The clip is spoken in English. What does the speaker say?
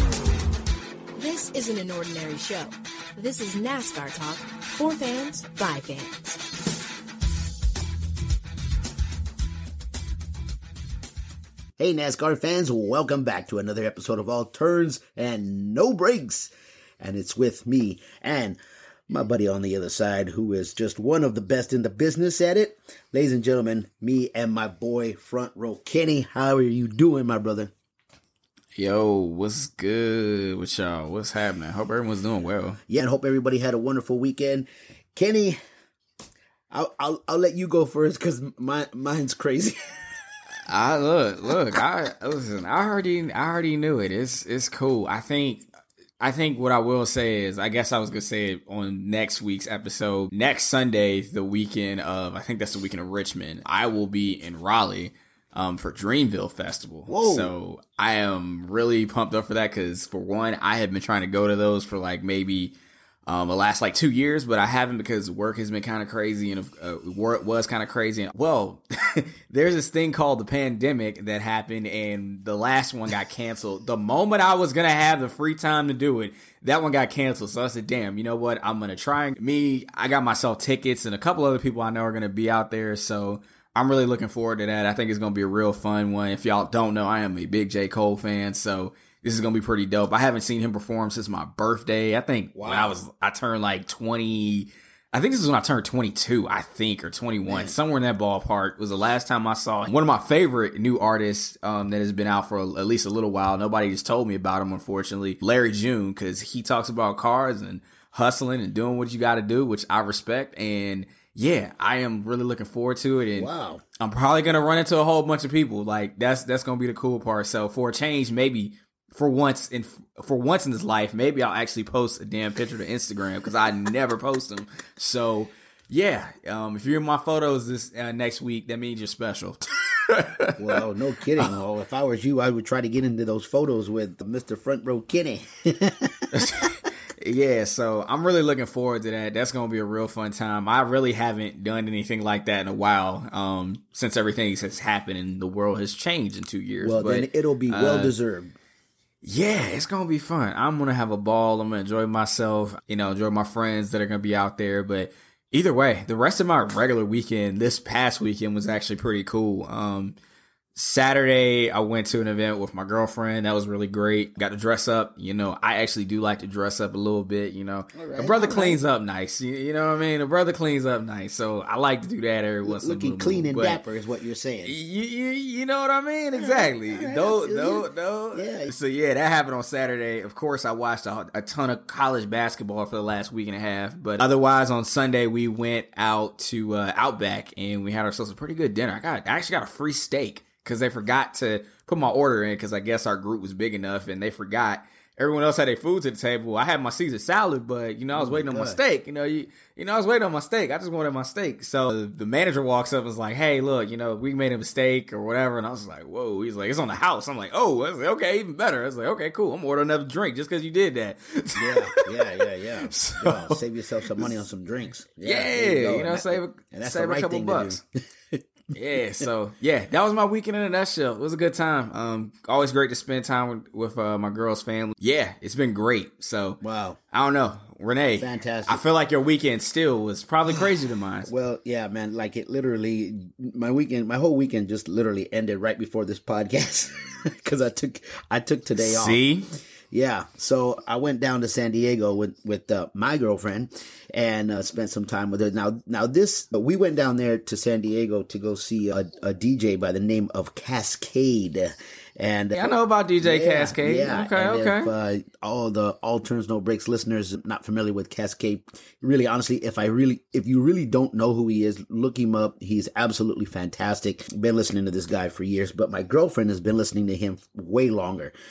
This isn't an ordinary show. This is NASCAR talk for fans by fans. Hey, NASCAR fans, welcome back to another episode of All Turns and No Breaks. And it's with me and my buddy on the other side, who is just one of the best in the business at it. Ladies and gentlemen, me and my boy, Front Row Kenny. How are you doing, my brother? Yo, what's good with y'all? What's happening? Hope everyone's doing well. Yeah, and hope everybody had a wonderful weekend. Kenny, I'll I'll, I'll let you go first because my mine's crazy. I look, look. I listen. I already, I already knew it. It's, it's cool. I think, I think what I will say is, I guess I was gonna say it on next week's episode. Next Sunday, the weekend of, I think that's the weekend of Richmond. I will be in Raleigh. Um, for Dreamville Festival. Whoa. So I am really pumped up for that because for one, I have been trying to go to those for like maybe um, the last like two years, but I haven't because work has been kind of crazy and uh, work was kind of crazy. And, well, there's this thing called the pandemic that happened, and the last one got canceled. The moment I was gonna have the free time to do it, that one got canceled. So I said, "Damn, you know what? I'm gonna try." Me, I got myself tickets, and a couple other people I know are gonna be out there. So I'm really looking forward to that. I think it's gonna be a real fun one. If y'all don't know, I am a big J Cole fan, so this is gonna be pretty dope. I haven't seen him perform since my birthday. I think when I was I turned like 20. I think this is when I turned 22, I think, or 21, Man. somewhere in that ballpark was the last time I saw him. One of my favorite new artists um, that has been out for a, at least a little while. Nobody just told me about him, unfortunately. Larry June, because he talks about cars and hustling and doing what you got to do, which I respect. And yeah, I am really looking forward to it. And Wow. I'm probably gonna run into a whole bunch of people. Like that's that's gonna be the cool part. So for a change, maybe for once in for once in this life, maybe I'll actually post a damn picture to Instagram because I never post them. So yeah, um, if you're in my photos this uh, next week, that means you're special. Well, no kidding. Oh, if I was you, I would try to get into those photos with Mr. Front Row Kenny. yeah, so I'm really looking forward to that. That's gonna be a real fun time. I really haven't done anything like that in a while, um, since everything has happened and the world has changed in two years. well, but, then it'll be well uh, deserved. Yeah, it's gonna be fun. I'm gonna have a ball. I'm gonna enjoy myself. You know, enjoy my friends that are gonna be out there. But either way, the rest of my regular weekend, this past weekend, was actually pretty cool. Um, Saturday, I went to an event with my girlfriend. That was really great. Got to dress up. You know, I actually do like to dress up a little bit. You know, right, a brother right. cleans up nice. You, you know what I mean? A brother cleans up nice. So I like to do that every once in a Looking clean and dapper is what you're saying. you, you, you know what I mean? Exactly. all right, no, no, no. Yeah. So yeah, that happened on Saturday. Of course, I watched a, a ton of college basketball for the last week and a half. But otherwise, on Sunday we went out to uh, Outback and we had ourselves a pretty good dinner. I got, I actually got a free steak because they forgot to put my order in because I guess our group was big enough and they forgot. Everyone else had their food to the table. I had my Caesar salad, but you know I was Oh, waiting on my steak. You know, you you know I was waiting on my steak. I just wanted my steak. So the manager walks up and is like, "Hey, look, you know we made a mistake or whatever." And I was like, "Whoa!" He's like, "It's on the house." I'm like, "Oh, I was like, okay, even better." I was like, "Okay, cool. I'm ordering another drink just because you did that." yeah, yeah, yeah, yeah. So- Yeah, save yourself some money on some drinks. Yeah, there you, go. know, And save a, and that's save the right a couple thing to do. bucks. yeah, so yeah, that was my weekend in a nutshell. It was a good time. Um, always great to spend time with, with uh, my girl's family. Yeah, it's been great. So Wow. I don't know, Renee. Fantastic. I feel like your weekend still was probably crazy to mine. Well, yeah, man. Like it literally, my weekend, my whole weekend just literally ended right before this podcast because I took I took today off. See, Yeah, so I went down to San Diego with with uh, my girlfriend and uh, spent some time with her. Now, now this we went down there to San Diego to go see a, a DJ by the name of Kaskade, and yeah, I know about DJ Yeah, Kaskade. Yeah. Okay, and okay. If, uh, all the all turns no breaks listeners not familiar with Kaskade, really honestly, if I really if you really don't know who he is, look him up. He's absolutely fantastic. Been listening to this guy for years, but my girlfriend has been listening to him way longer.